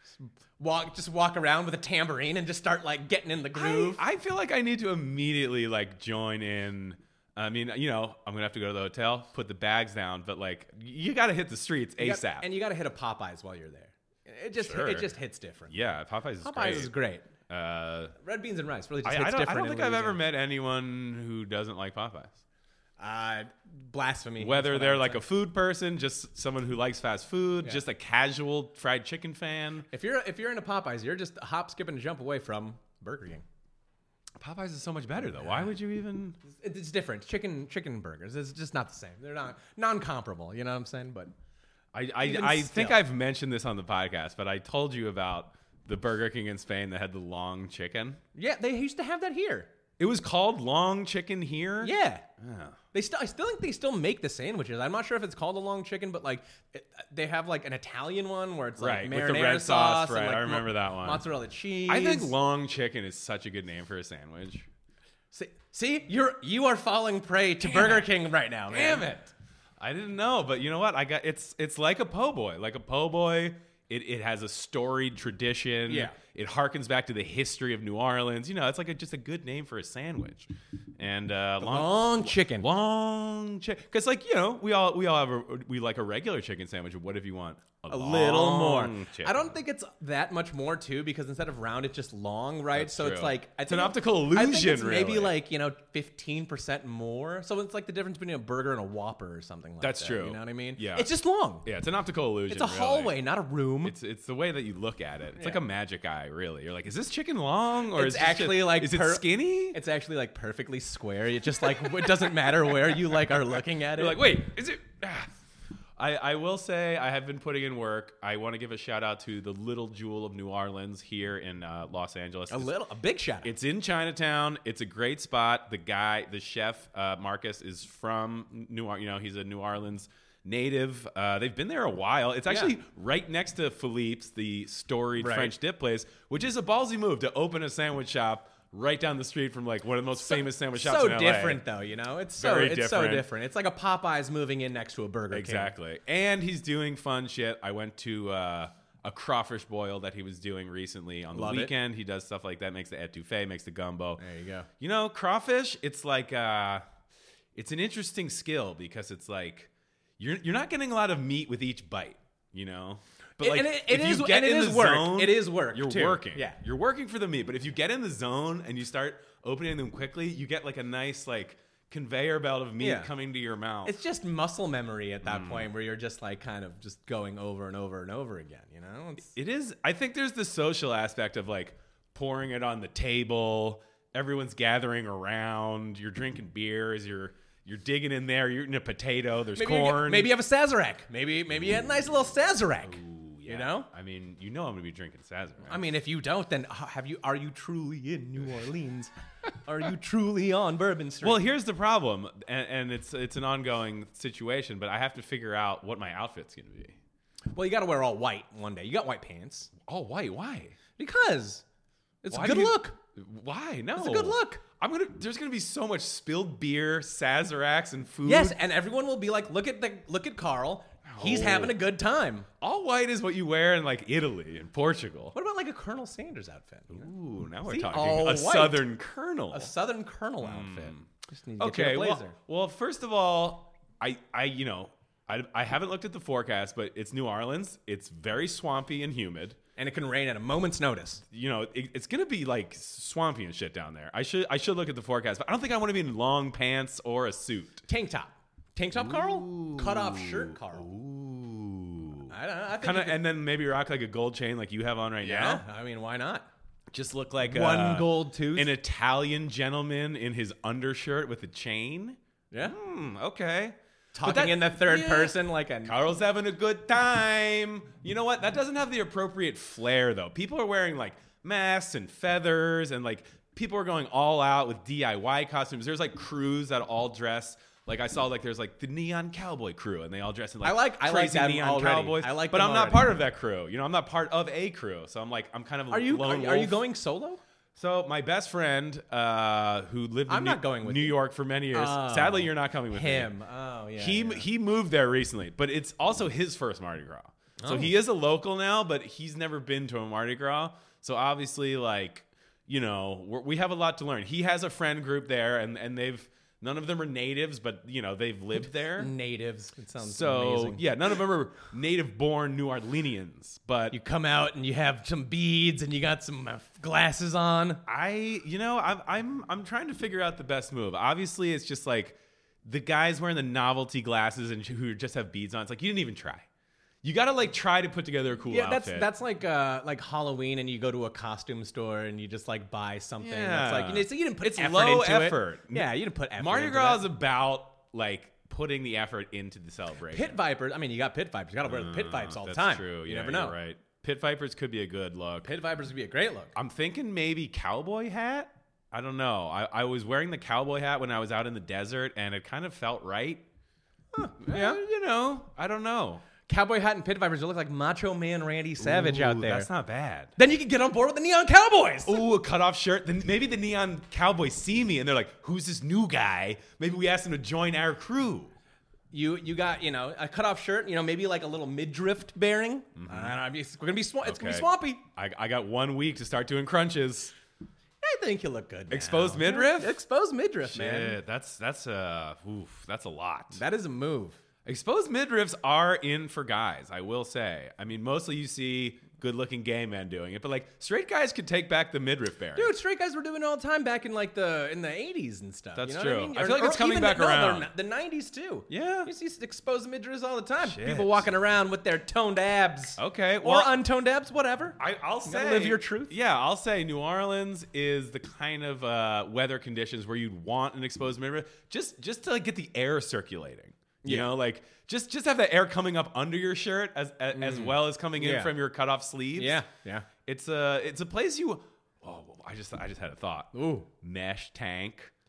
walk just walk around with a tambourine and just start like getting in the I, groove. I feel like I need to immediately like join in. I mean, you know, I'm gonna have to go to the hotel, put the bags down, but like, you gotta hit the streets You ASAP. got- and you got to hit a Popeyes while you're there. It just Sure. it just hits different. yeah, Popeyes is Popeyes great. is great. Uh, I, Red beans and rice really just I hits don't, I different. don't in think I've ever Louisiana. met anyone who doesn't like Popeyes. Uh, blasphemy. Whether That's what I they're would like say. a food person, just someone who likes fast food, Yeah. just a casual fried chicken fan. if you're if you're in a Popeyes, you're just a hop, skip, and a jump away from Burger King. Popeyes is so much better though. Why would you even? It's, it's different. Chicken chicken burgers. It's just not the same. They're not non comparable. You know what I'm saying? But I I, Even I think still. I've mentioned this on the podcast, but I told you about the Burger King in Spain that had the long chicken. yeah, they used to have that here. It was called long chicken here. Yeah. Oh. They still, I still think they still make the sandwiches. I'm not sure if it's called a long chicken, but like it, they have like an Italian one where it's like Right, with marinara the red sauce, sauce. right, And like I remember mo- that one. Mozzarella cheese. I think long chicken is such a good name for a sandwich. See, see, you're you are falling prey to Burger King right now, man. Damn it! I didn't know, but you know what? I got it's it's like a po' boy, like a po' boy. It, it has a storied tradition. Yeah. It harkens back to the history of New Orleans. You know, it's like a, just a good name for a sandwich. And uh, long, Long chicken. long chicken, because like you know, we all we all have a, we like a regular chicken sandwich. What if you want a, a little more. long chicken? I don't think it's that much more too, because instead of round, it's just long, right? That's so it's true. like I It's an think- optical I think it's illusion, Maybe really. like you know, fifteen percent more. So it's like the difference between a burger and a Whopper or something like That's that. true. You know what I mean? Yeah. It's just long. Yeah, it's an optical illusion. It's a really. hallway, not a room. It's it's the way that you look at it. It's like Yeah. a magic eye, really. You're like, is this chicken long or is It's this just- actually, like, is it per- skinny? It's actually like perfectly square. It just like it doesn't matter where you like are looking at it. You're like, wait, is it? ah." I I will say I have been putting in work. I want to give a shout out to the little jewel of New Orleans here in uh, Los Angeles. a little, a big shout. out. It's in Chinatown. It's a great spot. The guy, the chef, uh, Marcus, is from New Orleans. You know, he's a New Orleans native. Uh, they've been there a while. It's actually right next to Philippe's, the storied Right. French dip place, which is a ballsy move to open a sandwich shop right down the street from like one of the most famous sandwich shops so in LA. different though, you know. It's so Very it's so different. different. It's like a Popeyes moving in next to a Burger King. Exactly. And he's doing fun shit. I went to uh, a crawfish boil that he was doing recently on the Love it. weekend. He does stuff like that, makes the etouffee, makes the gumbo. There you go. You know, crawfish, it's like uh it's an interesting skill because it's like you're you're not getting a lot of meat with each bite, you know? But It- and it- it is- and it is work. It is work, You're too. working. Yeah. You're working for the meat. But if you get in the zone and you start opening them quickly, you get like a nice like conveyor belt of meat Yeah. coming to your mouth. It's just muscle memory at that Mm. point where you're just like kind of just going over and over and over again, you know? It's, It is. I think there's the social aspect of like pouring it on the table. Everyone's gathering around. You're drinking beers. You're you're digging in there. You're eating a potato. There's maybe, You, corn. maybe you have a Sazerac. Maybe maybe you had a nice little Sazerac. Ooh, you know? I mean, you know, I'm gonna be drinking Sazerac. I mean, if you don't, then h- have you? Are you truly in New Orleans? are you truly on Bourbon Street? well, here's the problem, and, and it's it's an ongoing situation. But I have to figure out what my outfit's gonna be. well, you got to wear all white one day. You got white pants Oh, why? Why? because it's Why a do good you- look. Why? No, It's a good look. I'm gonna. There's gonna be so much spilled beer, Sazeracs, and food. Yes, and everyone will be like, "Look at the look at Carl. He's No. having a good time." all white is what you wear in like Italy and Portugal. What about like a Colonel Sanders outfit? you know? Ooh, now we're See? talking All a white. southern colonel. A Southern Hmm. Colonel outfit. Just need to get you okay, a well, blazer. well, first of all, I, I, you know, I, I haven't looked at the forecast, but it's New Orleans. It's very swampy and humid. and it can rain at a moment's notice. You know, it, it's gonna be like swampy and shit down there. I should I should look at the forecast, but I don't think I want to be in long pants or a suit. Tank top, tank top, Carl. Cut off shirt, Carl. Ooh. I don't know. I think Kind you of, could- and then maybe rock like a gold chain like you have on right Yeah, now. I mean, why not? Just look like One uh, gold tooth. an Italian gentleman in his undershirt with a chain. yeah, Hmm, okay. talking that- in the third yeah. person like a Carl's having a good time. You know what? That doesn't have the appropriate flair though. People are wearing like masks and feathers and like people are going all out with DIY costumes. There's like crews that all dress like I saw like there's like the neon cowboy crew and they all dress in like I like- I like crazy them neon already. cowboys. I like but them I'm not already. part of that crew. You know, I'm not part of a crew. So I'm like I'm kind of Are you lone are, are you wolf. going solo? So my best friend uh, who lived in I'm New, not going with New you. York for many years. Oh. Sadly, you're not coming with me Him. Oh yeah. he yeah. he moved there recently, but it's also his first Mardi Gras. So Oh. he is a local now, but he's never been to a Mardi Gras. So obviously, like you know, we're, we have a lot to learn. He has a friend group there, and and they've none of them are natives, but you know they've lived there. natives. It sounds So amazing. yeah, none of them are native-born New Orleanians, but You come out and you have some beads and you got some uh, glasses on. I, you know, I'm, I'm, I'm trying to figure out the best move. Obviously, it's just like the guys wearing the novelty glasses and who just have beads on. It's like you didn't even try. You got to like try to put together a cool Yeah, that's outfit. that's like uh, like Halloween, and you go to a costume store and you just like buy something. That's Yeah. like you know, so you didn't put It's effort low into it. effort. Yeah, you didn't put effort. Mardi into Gras that. is about like putting the effort into the celebration. Uh-huh. pit vipers. I mean, you got pit vipers. You got to wear the pit vipes all Mm, that's the time. True. You Yeah, never you're know. Right. Pit vipers could be a good look. Pit vipers would be a great look. I'm thinking maybe cowboy hat. I don't know. I, I was wearing the cowboy hat when I was out in the desert, and it kind of felt right. Yeah, you know, I don't know. Cowboy hat and pit vipers. You look like Macho Man Randy Savage out Ooh, there. That's not bad. then you can get on board with the neon cowboys. Ooh, a cutoff shirt. Then maybe the neon cowboys see me and they're like, "Who's this new guy?" Maybe we ask him to join our crew. You you got you know a cutoff shirt. You know maybe like a little midriff bearing. I don't know, it's gonna be swa- it's Mm-hmm. gonna be Okay. swampy. I, I got one week to start doing crunches. I think you look good. now. Exposed midriff? Exposed midriff, man. Shit, that's that's uh, oof, that's a lot. That is a move. Exposed midriffs are in for guys, I will say. I mean, mostly you see good-looking gay men doing it, but like straight guys could take back the midriff bearing. Dude, straight guys were doing it all the time back in like the in the eighties and stuff. That's you know what true. I, mean? I feel like it's coming even back the, no, around. they're not- the nineties too. Yeah. you see exposed midriffs all the time. Shit. People walking around with their toned abs. Okay, or well- untoned abs, whatever. I, I'll gotta say live your truth. Yeah, I'll say New Orleans is the kind of uh, weather conditions where you'd want an exposed mirror just just to like get the air circulating. You Yeah. know, like just just have the air coming up under your shirt as as, as well as coming in Mm. Yeah. from your cut off sleeves. yeah, yeah. it's a it's a place you. Oh, I just I just had a thought. Ooh. Mesh tank.